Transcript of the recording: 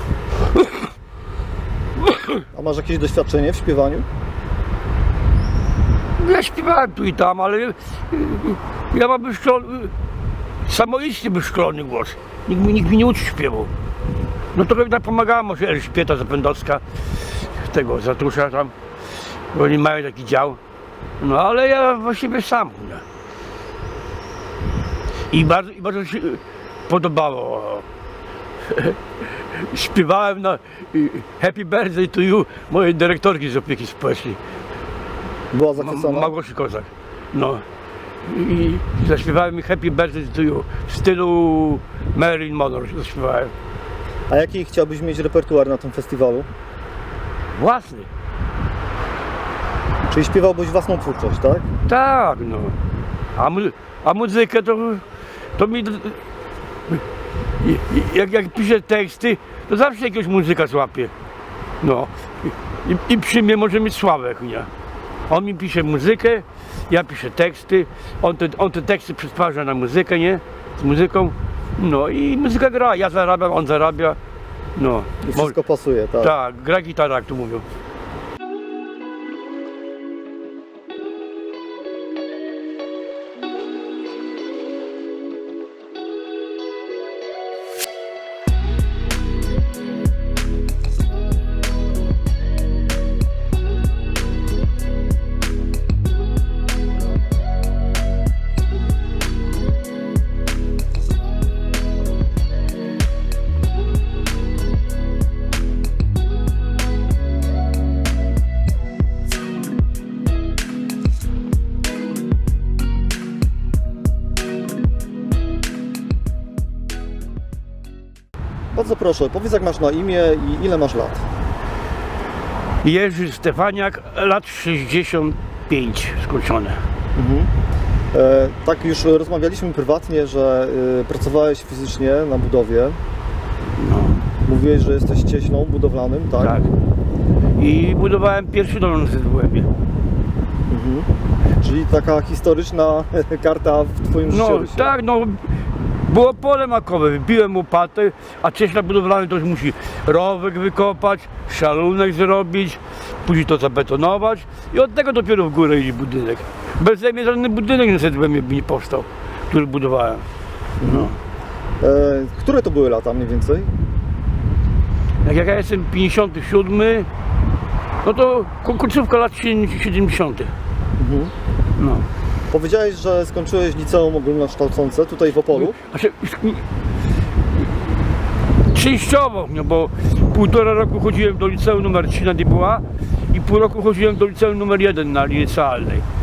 A masz jakieś doświadczenie w śpiewaniu? Ja śpiewałem tu i tam, ale ja mam wyszkolony, samoistnie wyszkolony głos. Nikt mi, nikt mi nie uczy śpiewu. No mi tak pomagała może Elżbieta Zapędowska, tego Zatusza tam, bo oni mają taki dział. No ale ja właściwie sam. Nie? I bardzo, I bardzo się podobało. Śpiewałem na y, Happy Birthday to You mojej dyrektorki z opieki społecznej. Była Ma- zachwycona? Małgosi Kozak. No. I zaśpiewałem mi Happy Birthday to You w stylu Marilyn Monroe zaśpiewałem. A jaki chciałbyś mieć repertuar na tym festiwalu? Własny. Czyli śpiewałbyś własną twórczość, tak? Tak, no. A, mu, a muzykę to, to mi... Jak, jak piszę teksty, to zawsze jakiegoś muzyka złapie. No. I, i przy mnie może mieć Sławek, nie? On mi pisze muzykę, ja piszę teksty, on te, on te teksty przetwarza na muzykę, nie? Z muzyką. No i muzyka gra, ja zarabiam, on zarabia. No. I wszystko pasuje, tak? Tak, gra gitara, jak tu mówią. Bardzo proszę, powiedz jak masz na imię i ile masz lat? Jerzy Stefaniak, lat 65 skończone. E, tak już rozmawialiśmy prywatnie, że y, pracowałeś fizycznie na budowie. No, Mówiłeś, że jesteś cieśną budowlanym, tak? tak. I budowałem pierwszy dom na ZWM-ie. Mhm. Czyli taka historyczna karta w twoim No życiorysie. tak, no było pole makowe, wybiłem łopatę, a cieśla budowlany to już musi rowek wykopać, szalunek zrobić, później to zabetonować i od tego dopiero w górę idzie budynek. Bez mnie żaden budynek na by nie powstał, który budowałem. No. E, które to były lata mniej więcej? Jak, jak ja jestem 57, no to ko- końcówka lat 70. Mhm. No. Powiedziałeś, że skończyłeś liceum ogólnokształcące tutaj w Opolu. Znaczy, częściowo, no bo półtora roku chodziłem do liceum numer 3 na Dybuła i pół roku chodziłem do liceum numer 1 na licealnej.